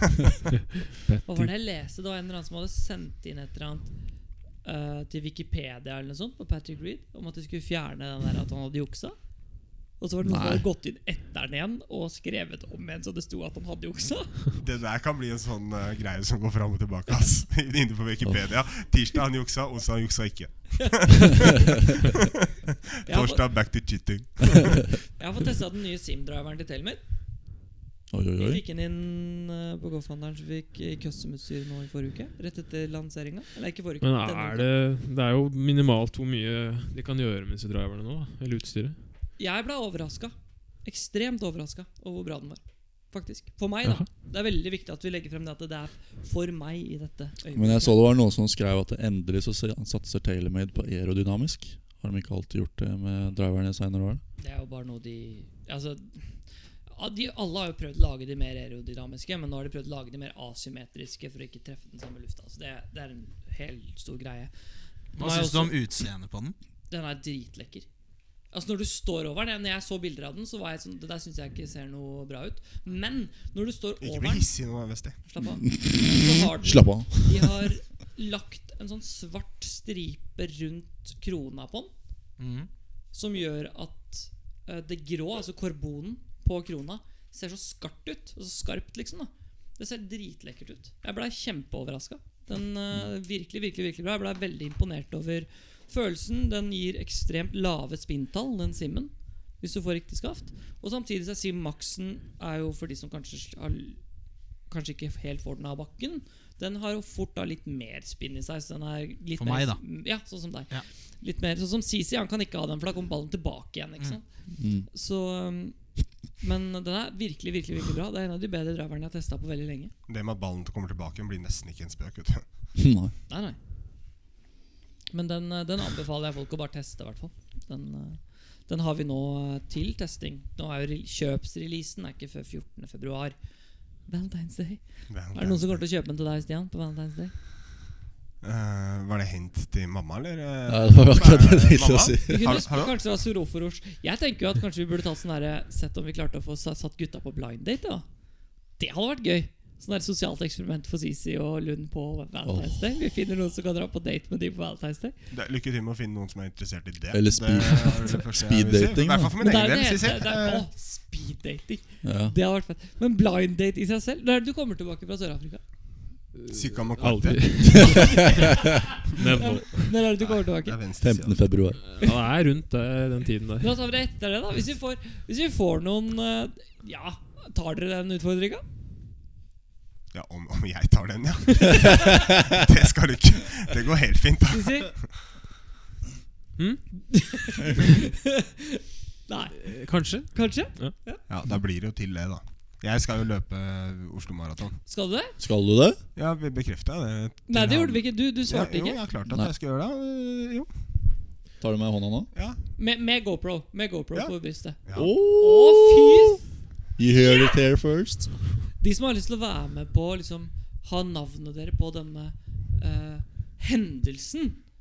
Hva var det jeg leste? Det var en eller annen som hadde sendt inn et eller annet eh, til Wikipedia eller noe sånt på Patrick Reed om at de skulle fjerne den der at han hadde juksa. Og så var det noen som Nei. hadde gått inn etter den igjen og skrevet om igjen så det sto at han hadde juksa. Det der kan bli en sånn eh, greie som går fram og tilbake. ass Inne på Wikipedia. Tirsdag han juksa, onsdag han juksa ikke. Jeg har, fått, Torsdag back to cheating. jeg har fått testa den nye SIM-driveren til Telmer. Oi, oi, Vi oi. fikk den inn eh, på Golfhandelen som fikk i custom-utstyr nå i forrige uke. Rett etter lanseringa. Eller ikke forrige uke. Men denne er uka. det Det er jo minimalt hvor mye de kan gjøre med disse driverne nå, da, eller utstyret. Jeg ble overraska. Ekstremt overraska over hvor bra den var. Faktisk. For meg, da. Jaha. Det er veldig viktig at vi legger frem det at det er for meg i dette øyeblikket. Men jeg så det var noen som skrev at det endelig så se- satser TaylorMade på aerodynamisk. Har de ikke alltid gjort det med driverne i senere år? Det er jo bare noe de Altså ja, de, Alle har jo prøvd å lage de mer aerodynamiske, men nå har de prøvd å lage de mer asymmetriske for å ikke treffe den samme lufta. Så det, det er en helt stor greie. Den Hva er jo syns du også- om utseendet på den? Den er dritlekker. Altså Når du står over den Når jeg så bilder av den, så var jeg sånn Det der syns jeg ikke ser noe bra ut. Men når du står Ikke over bli den hissig nå, Vesti. Slapp av. Så har den Slapp av. De har lagt en sånn svart stripe rundt krona på den, Mhm. som gjør at eh, det grå, altså karbonen på krona, ser så skarpt ut. Og så skarpt, liksom. da Det ser dritlekkert ut. Jeg blei kjempeoverraska. Den eh, virkelig, virkelig, virkelig bra. Jeg blei veldig imponert over følelsen. Den gir ekstremt lave spinntall, den simmen. Hvis du får riktig skaft. Og samtidig så er sim maxen er jo for de som kanskje har kanskje ikke helt får den av bakken. Den har jo fort da litt mer spinn i seg. Så den er litt For mer, meg, da. Ja, sånn som deg. Ja. Litt mer Sånn som Sisi, han kan ikke ha den, for da kommer ballen tilbake igjen. Ikke sant? Mm. Så um, Men den er virkelig, virkelig virkelig bra. Det er en av de bedre driverne jeg har testa på veldig lenge. Det med at ballen kommer tilbake igjen, blir nesten ikke en spøk. vet du. Nei. Nei, nei. Men den, eh, den anbefaler jeg folk å bare teste, i hvert fall. Den, eh, den har vi nå eh, til testing. Nå er jo re- Kjøpsreleasen er ikke før 14.2. Valentine's Day. Er det noen som kommer til å kjøpe den til deg, Stian? På Valentine's Day? Eh, var det hint til mamma, eller? eh? Ja, det var akkurat det jeg tenkte å Mamma? si. Vi Har kunne du- har spurt du- kanskje det var Soroforos. Jeg tenker jo at kanskje vi burde tatt sånn derre Sett om vi klarte å få sa- satt gutta på blind date, da. Det hadde vært gøy. Sånn der sosialt eksperiment for Sisi og Lund på Valentine's Day. Vi finner noen som kan dra på date med de på Valentine's Day. Det- Lykke til med å finne noen som er interessert i det. Eller Det er det første jeg vil si. speeddating, I hvert fall for min Men det er egen jo del. det Sissy. eneste. Det er, Eh, å, speed dating. Ja. Det hadde vært fett. Men blind date i seg selv Når er det du kommer tilbake fra Sør-Afrika? Sikka må Aldri. kvante. Never. Når er det du kommer Det er tilbake? venstre side. 15. februar. Ja, det er rundt det, den tiden der. Da tar vi det etter det, da. Hvis vi får, hvis vi får noen eh, Ja, tar dere den utfordringa? Ja, om, om jeg tar den, ja. det skal du ikke. Det går helt fint. da Sissy? Hm? Nei. Eh, Kanskje. Kanskje? Ja, Da blir det jo til det, da. Jeg skal jo løpe Oslo Maraton. Skal du det? Skal du det? Ja, vi bekrefta det. til Nei, det han. gjorde vi ikke. Du, du svarte ja, Jo, ikke. jeg har klart at Nei. jeg skal gjøre det. øh, Jo. Tar du meg i hånda nå? Ja. Med, med GoPro Med GoPro Ja. på brystet. Ja. Å, fy! You heard it here first. De som har lyst til å være med på å liksom, ha navnet dere på denne eh, hendelsen,